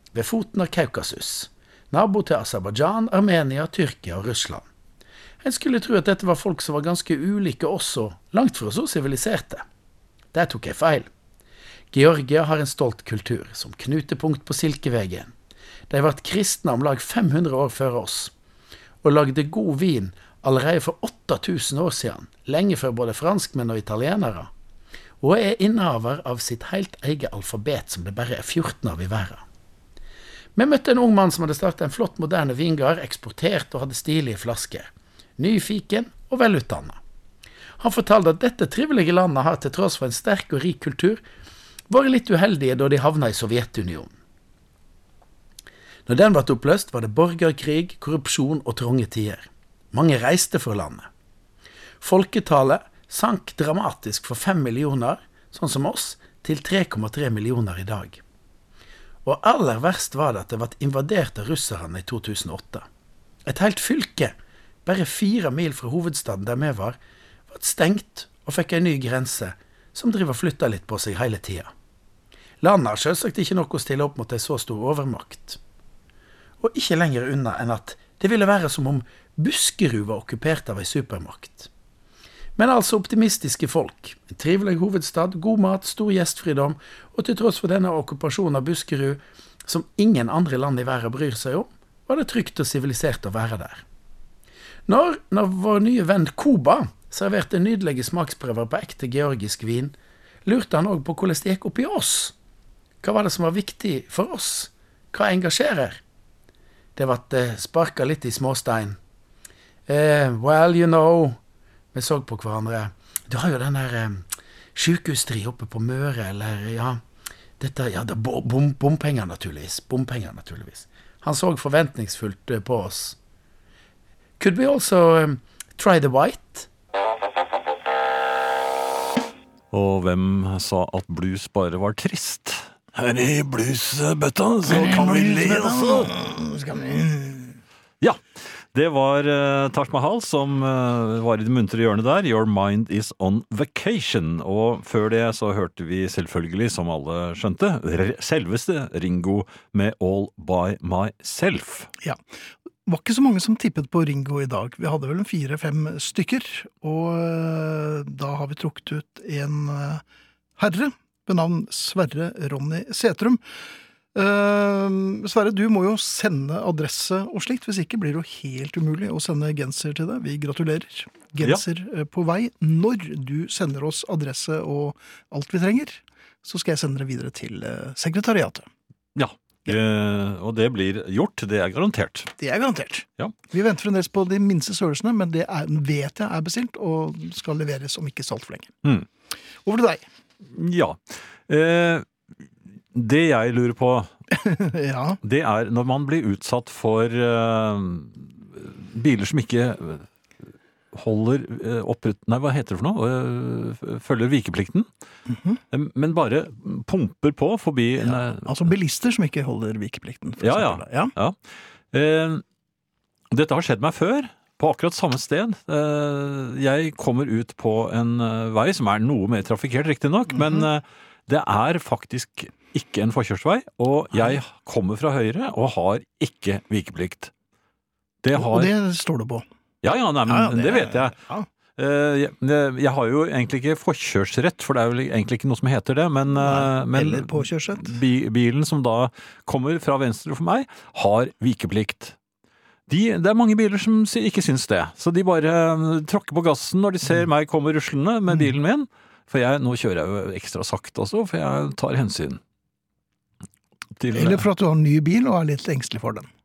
ved foten av Kaukasus. Nabo til Aserbajdsjan, Armenia, Tyrkia og Russland. En skulle tro at dette var folk som var ganske ulike også, langt fra så siviliserte. Der tok jeg feil. Georgia har en stolt kultur, som knutepunkt på Silkevegen. De ble kristne om lag 500 år før oss, og lagde god vin allerede for 8000 år siden, lenge før både franskmenn og italienere, og er innehaver av sitt helt eget alfabet, som det bare er 14 av i verden. Vi møtte en ung mann som hadde startet en flott, moderne vingard, eksportert og hadde stilige flasker. Nyfiken og velutdanna. Han fortalte at dette trivelige landet har, til tross for en sterk og rik kultur, vært litt uheldige da de havna i Sovjetunionen. Når den ble oppløst, var det borgerkrig, korrupsjon og trange tider. Mange reiste fra landet. Folketallet sank dramatisk fra fem millioner, sånn som oss, til 3,3 millioner i dag. Og aller verst var det at det ble invadert av russerne i 2008. Et helt fylke, bare fire mil fra hovedstaden der vi var, ble stengt og fikk ei ny grense, som driver og flytter litt på seg hele tida. Landet har selvsagt ikke noe å stille opp mot ei så stor overmakt. Og ikke lenger unna enn at det ville være som om Buskerud var okkupert av ei supermakt. Men altså optimistiske folk. En trivelig hovedstad, god mat, stor gjestfridom, og til tross for denne okkupasjonen av Buskerud, som ingen andre land i verden bryr seg om, var det trygt og sivilisert å være der. Når, når vår nye venn Koba serverte nydelige smaksprøver på ekte georgisk vin, lurte han òg på hvordan det gikk opp i oss. Hva var det som var viktig for oss? Hva engasjerer? Det ble sparka eh, litt i småstein, Eh, well, you know Vi så på hverandre. Du har jo den der eh, sjukehustri oppe på Møre, eller ja Dette, ja, det er bo- bom, Bompenger, naturligvis. Bompenger, naturligvis. Han så forventningsfullt eh, på oss. Could we also eh, try the white? Og hvem sa at blues bare var trist? Her i bluesbøtta, så kan vi le også. Ja. Det var uh, Taj Mahal som eh, var i det muntre hjørnet der. Your mind is on vacation. Og før det så hørte vi selvfølgelig, som alle skjønte, r selveste Ringo med All by myself. Ja. Det var ikke så mange som tippet på Ringo i dag. Vi hadde vel en fire-fem stykker. Og eh, da har vi trukket ut en eh, herre ved navn Sverre Ronny Setrum. Eh, Sverre, du må jo sende adresse og slikt. Hvis ikke blir det jo helt umulig å sende genser til deg. Vi gratulerer. Genser eh, på vei. Når du sender oss adresse og alt vi trenger, så skal jeg sende det videre til eh, sekretariatet. Ja. Eh, og det blir gjort. Det er garantert. Det er garantert. Ja. Vi venter fremdeles på de minste størrelsene, men det er, vet jeg er bestilt og skal leveres om ikke så altfor lenge. Mm. Over til deg. Ja. Eh, det jeg lurer på, ja. det er når man blir utsatt for eh, biler som ikke eh, holder eh, oppret... Nei, hva heter det for noe? Eh, følger vikeplikten. Eh, Men bare pumper på forbi en, eh, Altså bilister som ikke holder vikeplikten. for Ja, ja. eksempel. ja. Ja. Eh, dette har skjedd meg før, på akkurat samme sted. Eh, jeg kommer ut på en eh, vei som er noe mer trafikkert, riktignok, Mhm. men eh, det er faktisk ikke en forkjørsvei, og jeg kommer fra høyre og har ikke vikeplikt. Det har Og det står det på. Ja ja, nei, men Ja, ja, det, det er- vet jeg. ja. Eh, jeg, det- jeg har jo egentlig ikke forkjørsrett, for det er vel egentlig ikke noe som heter det, men, eh, men Eller påkjørsrett. bi bilen som da kommer fra venstre for meg, har vikeplikt. De, det er mange biler som sy- ikke syns det, så de bare eh, tråkker på gassen når de Mm. ser meg komme ruslende med bilen min. For jeg, nå kjører jeg jo ekstra sakte også, for jeg tar hensyn. Til, Eller for at du har en ny bil og er litt engstelig for den.